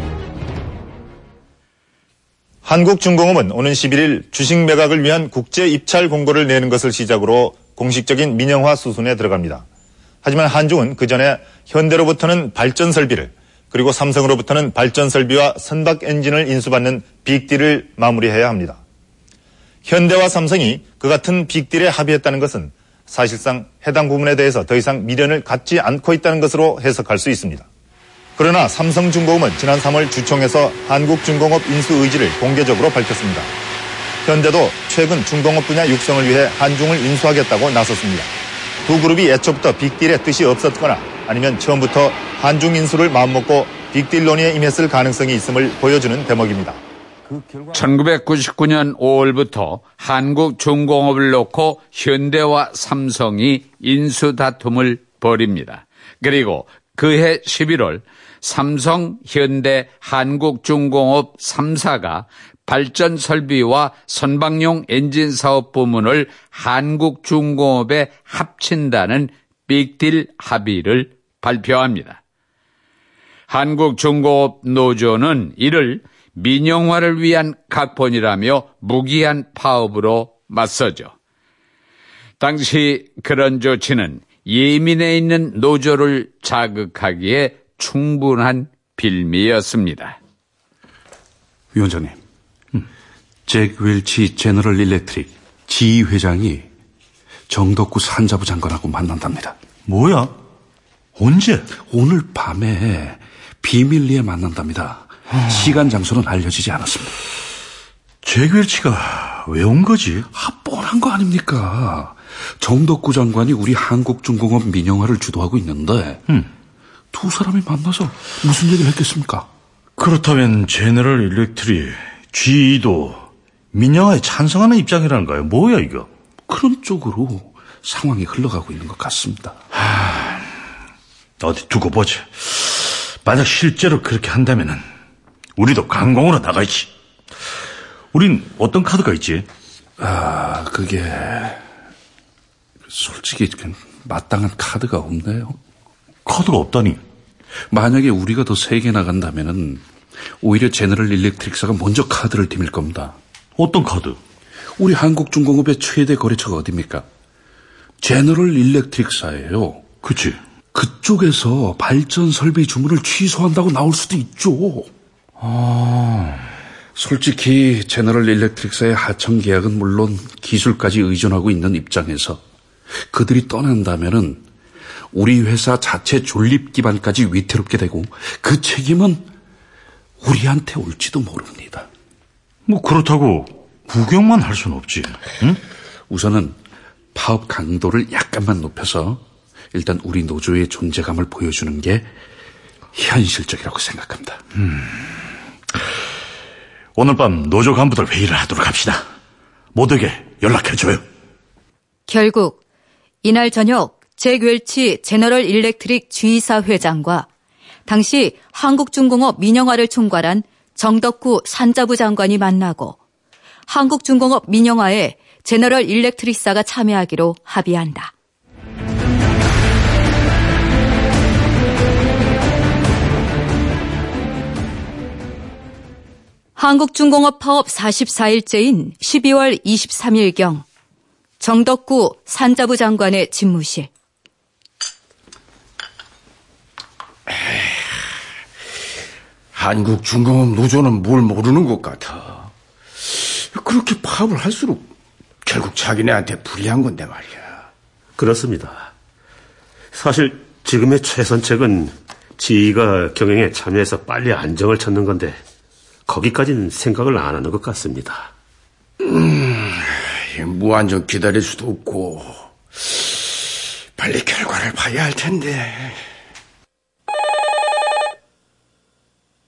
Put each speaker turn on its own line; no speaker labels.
한국중공업은 오는 11일 주식 매각을 위한 국제 입찰 공고를 내는 것을 시작으로 공식적인 민영화 수순에 들어갑니다. 하지만 한중은 그 전에 현대로부터는 발전 설비를 그리고 삼성으로부터는 발전 설비와 선박 엔진을 인수받는 빅딜을 마무리해야 합니다. 현대와 삼성이 그 같은 빅딜에 합의했다는 것은 사실상 해당 부분에 대해서 더 이상 미련을 갖지 않고 있다는 것으로 해석할 수 있습니다. 그러나 삼성중공업은 지난 3월 주총에서 한국중공업 인수 의지를 공개적으로 밝혔습니다. 현대도 최근 중공업 분야 육성을 위해 한중을 인수하겠다고 나섰습니다. 두 그룹이 애초부터 빅딜의 뜻이 없었거나 아니면 처음부터 한중 인수를 마음먹고 빅딜 논의에 임했을 가능성이 있음을 보여주는 대목입니다.
1999년 5월부터 한국 중공업을 놓고 현대와 삼성이 인수 다툼을 벌입니다. 그리고 그해 11월 삼성, 현대, 한국중공업 3사가 발전 설비와 선박용 엔진 사업 부문을 한국중공업에 합친다는 빅딜 합의를 발표합니다. 한국중공업 노조는 이를 민영화를 위한 각본이라며 무기한 파업으로 맞서죠. 당시 그런 조치는 예민해 있는 노조를 자극하기에 충분한 빌미였습니다.
위원장님, 잭 웰치 제너럴 일렉트릭 지 회장이 정덕구 산자부 장관하고 만난답니다.
뭐야? 언제?
오늘 밤에 비밀리에 만난답니다. 시간 장소는 알려지지 않았습니다.
잭 웰치가 왜 온 거지?
아, 뻔한 거 아닙니까? 정덕구 장관이 우리 한국중공업 민영화를 주도하고 있는데 두 사람이 만나서 무슨 얘기를 했겠습니까?
그렇다면 제너럴 일렉트릭 GE도 민영화에 찬성하는 입장이라는 거예요. 뭐야 이거?
그런 쪽으로 상황이 흘러가고 있는 것 같습니다.
하, 어디 두고 보자. 만약 실제로 그렇게 한다면은 우리도 강공으로 나가야지. 우린 어떤 카드가 있지?
아, 그게 솔직히 마땅한 카드가 없네요.
카드가 없다니?
만약에 우리가 더 세게 나간다면은 오히려 제너럴 일렉트릭사가 먼저 카드를 디밀 겁니다.
어떤 카드?
우리 한국중공업의 최대 거래처가 어딥니까? 제너럴 일렉트릭사예요.
그치.
그쪽에서 발전 설비 주문을 취소한다고 나올 수도 있죠.
아.
솔직히 제너럴 일렉트릭사의 하청 계약은 물론 기술까지 의존하고 있는 입장에서 그들이 떠난다면은 우리 회사 자체 존립 기반까지 위태롭게 되고 그 책임은 우리한테 올지도 모릅니다.
뭐 그렇다고 구경만 할 수는 없지. 응?
우선은 파업 강도를 약간만 높여서 일단 우리 노조의 존재감을 보여주는 게 현실적이라고 생각합니다.
음. 오늘 밤 노조 간부들 회의를 하도록 합시다. 모두에게 연락해줘요.
결국 이날 저녁 잭 웰치 제너럴 일렉트릭 G사 회장과 당시 한국중공업 민영화를 총괄한 정덕구 산자부 장관이 만나고 한국중공업 민영화에 제너럴 일렉트릭사가 참여하기로 합의한다. 한국중공업 파업 44일째인 12월 23일경 정덕구 산자부 장관의 집무실.
한국 중공업 노조는 뭘 모르는 것 같아. 그렇게 파업을 할수록 결국 자기네한테 불리한 건데 말이야.
그렇습니다. 사실 지금의 최선책은 지휘가 경영에 참여해서 빨리 안정을 찾는 건데 거기까지는 생각을 안 하는 것 같습니다.
음, 무한정 기다릴 수도 없고 빨리 결과를 봐야 할 텐데.